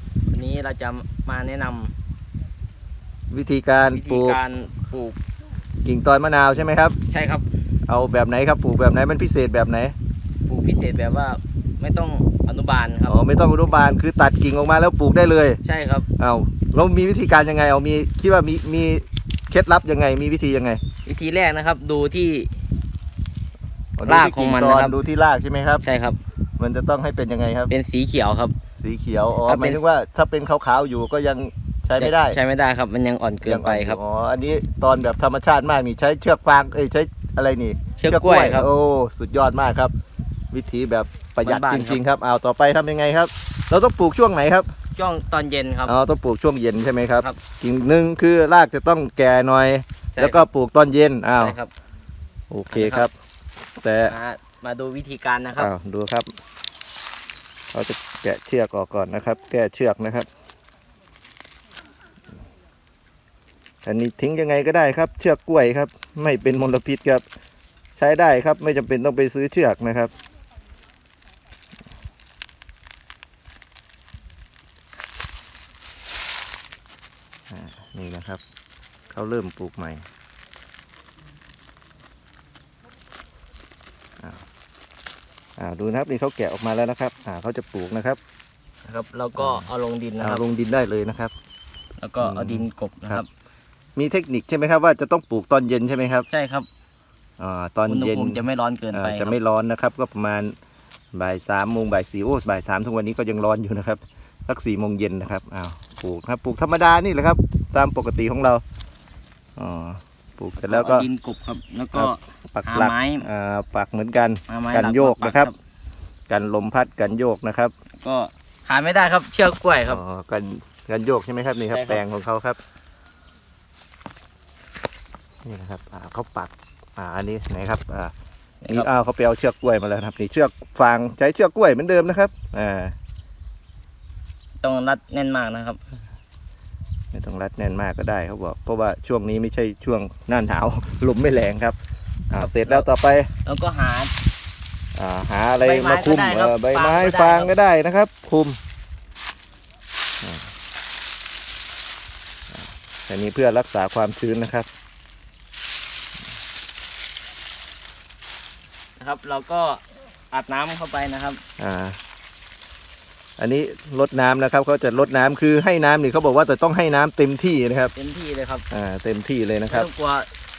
วันนี้เราจะมาแนะนำวิธีการวิปธีลูกการปลูกกิ่งตอนมะนาวใช่ไหมครับ ใช่ครับเอาแบบไหนครับปลูกแบบไหนมันพิเศษแบบไหนปลูกพิเศษแบบว่าไม่ต้องอนุบาลครับ อ๋อไม่ต้องอนุบาลคือตัดกิ่งออกมาแล้วปลูกได้เลยใช่ครับ เอาเรามีวิธีการยังไงเอามีคิดว่ามีมีเคล็ดลับยังไงมีวิธียังไงวิธีแรกนะครับ ดูที่ดูรากที่ของมันตนะครับดูที่รากใช่ไหมครับ ใช่ครับ มันจะต้องให้เป็นยังไงครับเป็นสีเขียวครับ สีเขียวอ๋อถ้าหเป็มานยถึงว่าถ้าเป็นขาวๆอยู่ก็ยังใช้ไม่ได้ใช้ไม่ได้ครับ มันยังอ่อนเกินไปครับ อ๋ออันนี้ตอนแบบธรรมชาติมากนี่ใช้เชือกฟางเอ้ยใช้อะไรนี่เชือกกล้วยครับ โอ้สุดยอดมากครับ วิธีแบบประหยัดบ้านจๆครับ ริง ๆ ครับเอาต่อไปทำยังไงครับ เราต้องปลูกช่วงไหนครับช่วงตอนเย็นครับ อ๋อต้องปลูกช่วงเย็นใช่ไหมครับครับกิ่งหนึ่งคือรากจะต้องแก่หน่อย ใช่ แล้วก็ปลูกตอนเย็นอ้าวใช่ครับโอเคครับ แต่ มามาดูวิธีการนะครับ อ้าวดูครับ เราจะ แกะเชือกออกก่อนนะครับ แกะเชือกนะครับ อันนี้ทิ้งยังไงก็ได้ครับ เชือกกล้วยครับ ไม่เป็นมลพิษครับ ใช้ได้ครับ ไม่จำเป็นต้องไปซื้อเชือกนะครับนี่นะครับ เขาเริ่มปลูกใหม่ อ้าวอ่าดูนะครับนี่เขาแกะออกมาแล้วนะครับอ่าเขาจะปลูกนะครับ นะครับ แล้วก็เอาลงดินนะเอาครับ ลงดินได้เลยนะครับ แล้วก็เอาดินกลบนะครับ มีเทคนิคใช่ไหมครับว่าจะต้องปลูกตอนเย็นใช่ไหมครับใช่ครับอ่าตอนอุณหเย็นภูมิจะไม่ร้อนเกินไปอ่าคจะรับไม่ร้อนนะครับ ก็ประมาณบ่ายสามโมงบ่ายสี่โอ้บ่ายสามทุกวันนี้ก็ยังร้อนอยู่นะครับสักสี่โมงเย็นนะครับอ้าวปลูกครับปลูกธรรมดานี่แหละครับ ตามปกติของเราอ๋อป ลูกเสร็จแล้วก็เอาดินกลบครับ แล้วก็ ปักหาหลักไม้อ่าปักเหมือนกันเอาไม้กันหลัโยกมาปันะครับ กันลมพัดกันโยกนะครับก็ขาดไม่ได้ครับเชือกกล้วยครับ อ๋อกันกันโยกใช่ไหมครับนี่ครับ ใช่ครับ แปลงของเขาครับนี่นะครับอ่าเขาปักอ่าอันนี้ไหนครับอ่านะนี่ครับอ้าวเขาไปเอาเชือกกล้วยมาแล้วนะครับนี่เชือกฟางใช้เชือกกล้วยเหมือนเดิมนะครับอ่า ต้องรัดแน่นมากนะครับ ไม่ต้องรัดแน่นมากก็ได้เขาบอก เพราะว่าช่วงนี้ไม่ใช่ช่วงหน้าหนาวลมไม่แรงครับอ่าครับเสร็จแล้วต่อไปแล้วก็หา อ่าหาอะไรใบไม้มาคุมก็ได้ครับเออใบไม้ฟาฟางงก็ได้ก็ได้นะครับ คุมอ่าอันนี้เพื่อรักษาความชื้นนะครับ นะครับ เราก็อัดน้ำเข้าไปนะครับ อ่า อันนี้ลดน้ำนะครับเขาจะลดน้ำคือให้น้ำนี่เขาบอกว่าจะต้องให้น้ำเต็มที่นะครับเต็มที่เลยครับอ่าเต็มที่เลยนะคไม่รับต้องกลัว